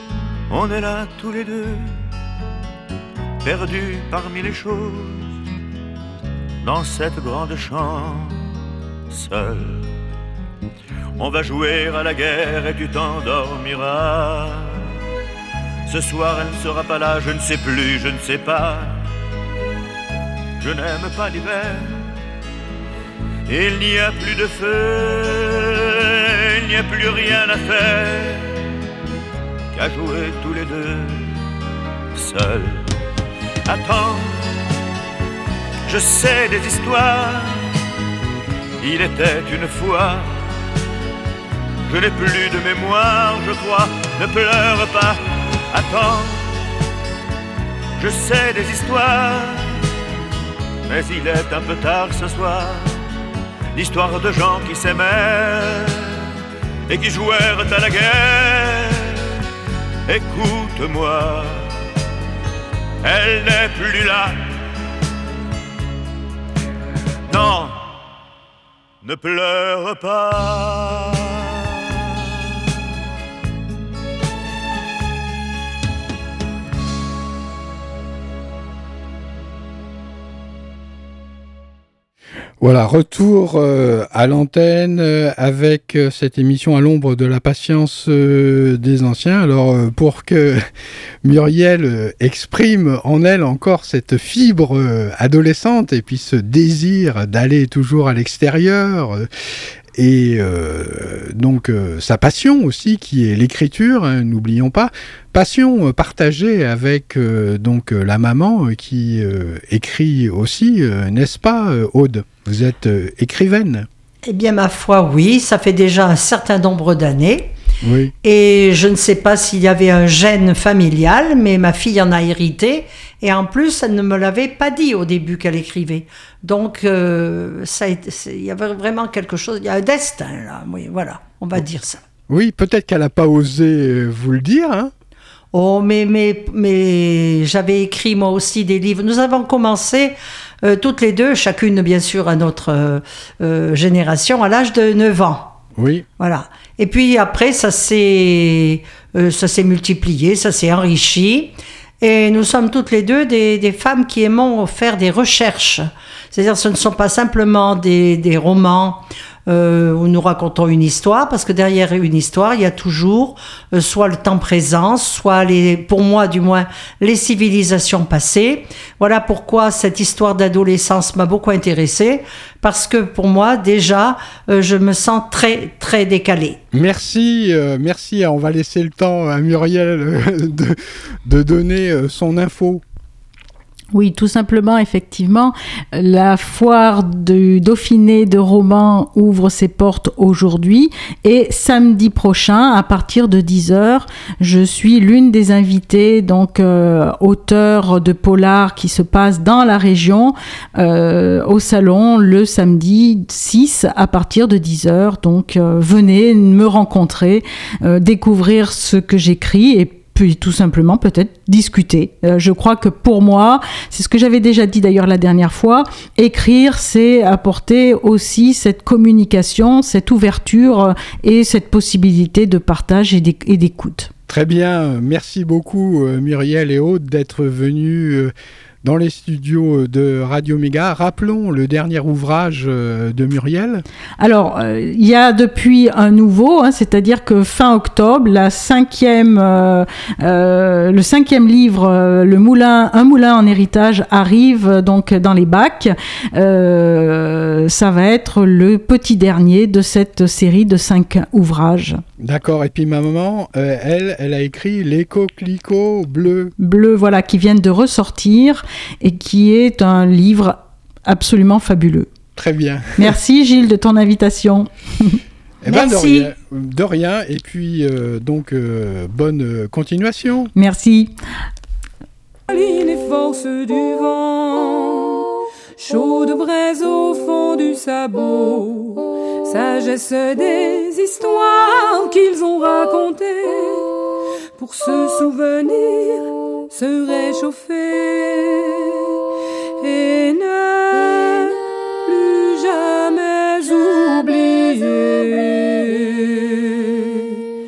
on est là tous les deux, perdus parmi les choses, dans cette grande chambre, seul. On va jouer à la guerre et tu t'endormiras. Ce soir, elle ne sera pas là, je ne sais plus, je ne sais pas. Je n'aime pas l'hiver. Il n'y a plus de feu, il n'y a plus rien à faire qu'à jouer tous les deux seuls. Attends, je sais des histoires. Il était une fois. Je n'ai plus de mémoire, je crois. Ne pleure pas. Attends, je sais des histoires, mais il est un peu tard ce soir. L'histoire de gens qui s'aimèrent et qui jouèrent à la guerre. Écoute-moi, elle n'est plus là. Non, ne pleure pas. Voilà, retour euh, à l'antenne euh, avec euh, cette émission à l'ombre de la patience des anciens. Alors, pour que Muriel exprime en elle encore cette fibre adolescente et puis ce désir d'aller toujours à l'extérieur, et donc sa passion aussi qui est l'écriture, hein, n'oublions pas, passion partagée avec donc la maman qui écrit aussi, n'est-ce pas Aude? Vous êtes euh, écrivaine. Eh bien, ma foi, oui, ça fait déjà un certain nombre d'années. Oui. Et je ne sais pas s'il y avait un gène familial, mais ma fille en a hérité. Et en plus, elle ne me l'avait pas dit au début qu'elle écrivait. Donc, euh, ça il y avait vraiment quelque chose, il y a un destin là. Oui, voilà, on va dire ça. Oui, peut-être qu'elle n'a pas osé euh, vous le dire. Hein Oh, mais, mais, mais j'avais écrit moi aussi des livres. Nous avons commencé euh, toutes les deux, chacune bien sûr à notre euh, euh, génération, à l'âge de 9 ans. oui. Voilà. Et puis après, ça s'est, ça s'est multiplié, ça s'est enrichi. Et nous sommes toutes les deux des, des femmes qui aimons faire des recherches. C'est-à-dire, ce ne sont pas simplement des, des romans euh, nous racontons une histoire, parce que derrière une histoire, il y a toujours euh, soit le temps présent, soit les, pour moi du moins, les civilisations passées. Voilà pourquoi cette histoire d'adolescence m'a beaucoup intéressée, parce que pour moi, déjà, euh, je me sens très, très décalée. Merci, euh, merci. On va laisser le temps à Muriel euh, de, de donner euh, son info. Oui, tout simplement, effectivement, la foire du Dauphiné de romans ouvre ses portes aujourd'hui et samedi prochain, à partir de 10h, je suis l'une des invitées, donc euh, auteur de polar qui se passe dans la région euh, au salon le samedi 6 à partir de 10h. Donc euh, venez me rencontrer, découvrir ce que j'écris et puis tout simplement peut-être discuter. Euh, je crois que pour moi, c'est ce que j'avais déjà dit d'ailleurs la dernière fois, écrire, c'est apporter aussi cette communication, cette ouverture euh, et cette possibilité de partage et d'éc- et d'écoute. Très bien, merci beaucoup euh, Muriel et Aude d'être venus dans les studios de Radio Méga. Rappelons le dernier ouvrage euh, de Muriel. Alors, euh, il y a depuis un nouveau, hein, c'est-à-dire que fin octobre, la cinquième, euh, euh, le cinquième livre, euh, le moulin, un moulin en héritage arrive euh, donc dans les bacs. Euh, ça va être le petit dernier de cette série de cinq ouvrages. D'accord, et puis ma maman, euh, elle, elle a écrit Les coquelicots bleus. Bleus, voilà, qui viennent de ressortir et qui est un livre absolument fabuleux. Très bien. Merci Gilles de ton invitation. Eh ben, de Merci. rien, de rien, et puis euh, donc euh, bonne euh, continuation. Merci. Ligne et force du vent, chaude braise au fond du sabot, sagesse des histoires qu'ils ont racontées, pour se souvenir, se réchauffer et ne plus jamais oublier.